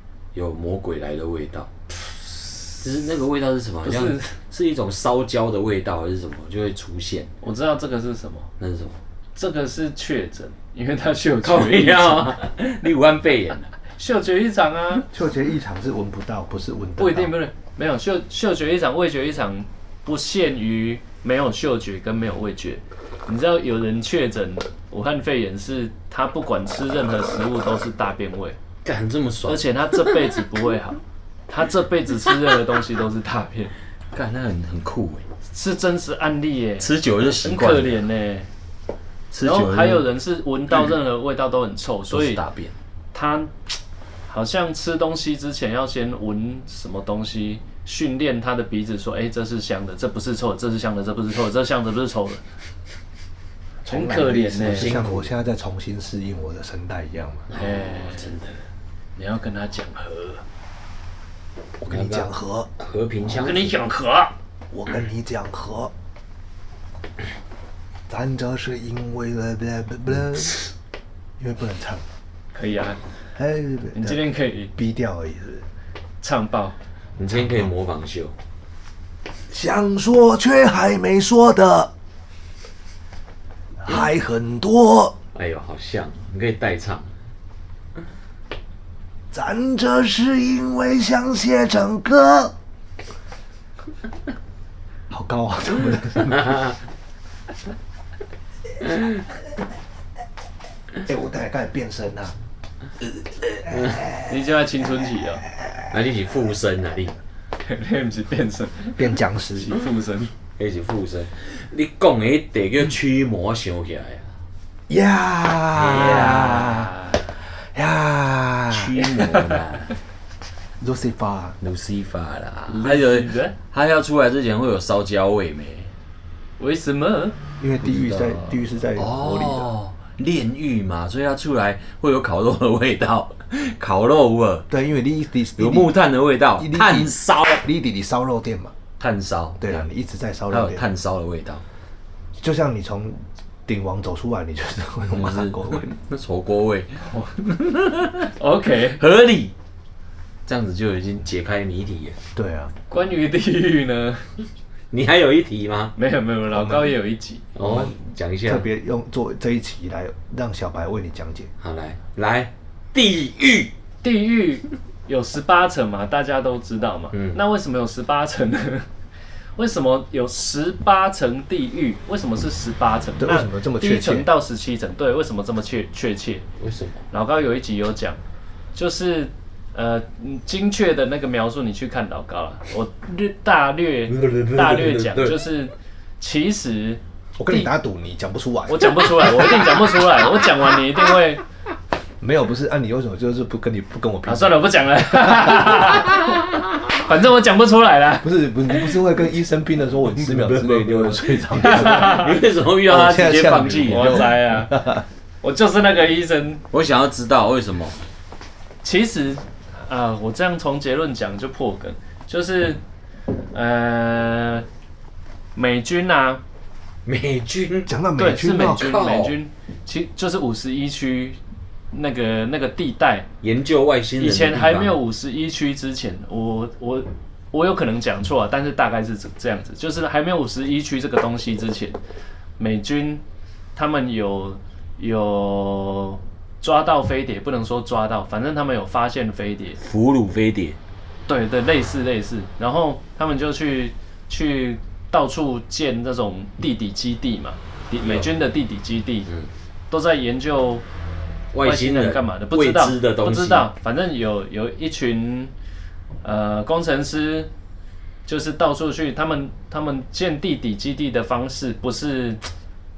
有魔鬼来的味道。就是那个味道是什么？好不是像是一种烧焦的味道还是什么，就会出现。我知道这个是什么，那是什么？这个是确诊，因为他嗅靠觉异常，啊！你武汉肺炎啊嗅觉异常啊，嗅觉异常是闻不到，不是闻得到。不一定不是没有嗅嗅觉异常、味觉异常不限于没有嗅觉跟没有味觉。你知道有人确诊武汉肺炎是他不管吃任何食物都是大便味，干这么爽而，且他这辈子不会好，他这辈子吃任何东西都是大 便，干那很很酷哎，是真实案例耶，吃久了就欸很习惯可了。怜呢。吃然久后了还有人是闻到任何味道嗯都很臭，都所是以大便，他好像吃东西之前要先闻什么东西，训练他的鼻子说：“哎、这是香的，这不是臭的，这是香的，这不是臭的，这香的不是臭的。”很可怜欸呢、就像我现在在重新适应我的声带一样嘛。哎、真的。你要跟他讲和，我跟你讲和，和平我相跟你处，讲啊和，我跟你讲 和，咱这是因为了不不不，因为不能唱，可以啊。哎，你今天可以低调而已，是不是？唱爆，你今天可以模仿秀，想说却还没说的还很多，哎呦，好像你可以代唱，咱这是因为想写成歌。 好高 啊！这么哎、我大概开始变身啊啦、你就在青春期哦，来一起附身 啊你， 你不是变身，变僵尸。是附身。一起附身。你讲的迄地叫驱魔想起来啊，呀呀驱魔啦。 ，Lucifer， Lucifer 啦，还有他要出来之前会有烧焦味没？为什么？因为地狱在不知道地狱是在火里的，哦，炼狱嘛，所以他出来会有烤肉的味道， 烤肉味，对，因为你你有木炭的味道一，定炭烧，你弟弟烧肉店嘛，炭烧，对啊了，，你一直在烧还肉有店，炭烧的味道，就像你从鼎王走出来，你就是会有麻辣锅 味。那是火锅味， OK，合理，这样子就已经解开谜底了。对啊，关于地狱呢？ 你还有一题吗？没有没有，老高也有一集。哦，讲一下特，别用做这一期来让小白为你讲解。好来来，地狱，地狱有十八层嘛，大家都知道嘛。嗯那为什么有十八层呢？ 为什么有十八层地狱？为什么是十八层？对那为什么这么第确一切层到十七层，对，为什么这么确确切？为什么？老高有一集有讲，就是呃嗯精确的那个描述，你去看老高了。我略大 略大略讲，就是其实我跟你打赌，你讲不出来我。讲不出来，我一定讲不出来。我讲完你一定会啊没有，不是，按、啊、你为什么就是不跟你不跟我拼？啊，算了，我不讲了。 反正我讲不出来啦。不是不是不是会跟医生拼的说，我十秒之内一定 会睡着。你为什么遇到他直接放弃？哦我栽啊！ 我就是那个医生。我想要知道为什么。其实，啊，我这样从结论讲就破梗，就是，呃，美军啊，美 军讲到美对，是军美哦，军，靠美军，其就是五十一区那个那个地带，研究外星人以的地方，前还没有五十一区之前，我我我有可能讲错啊，但是大概是这这样子，就是还没有五十一区这个东西之前，美军他们有有抓到飞碟，不能说抓到，反正他们有发现飞碟，俘虏飞碟，对对，类似类似，然后他们就去去到处建那种地底基地嘛，地美军的地底基地，嗯都在研究外星星人干嘛的？不未知道知的东西，不知道。反正有有一群呃工程师，就是到处去，他们他们建地底基地的方式不是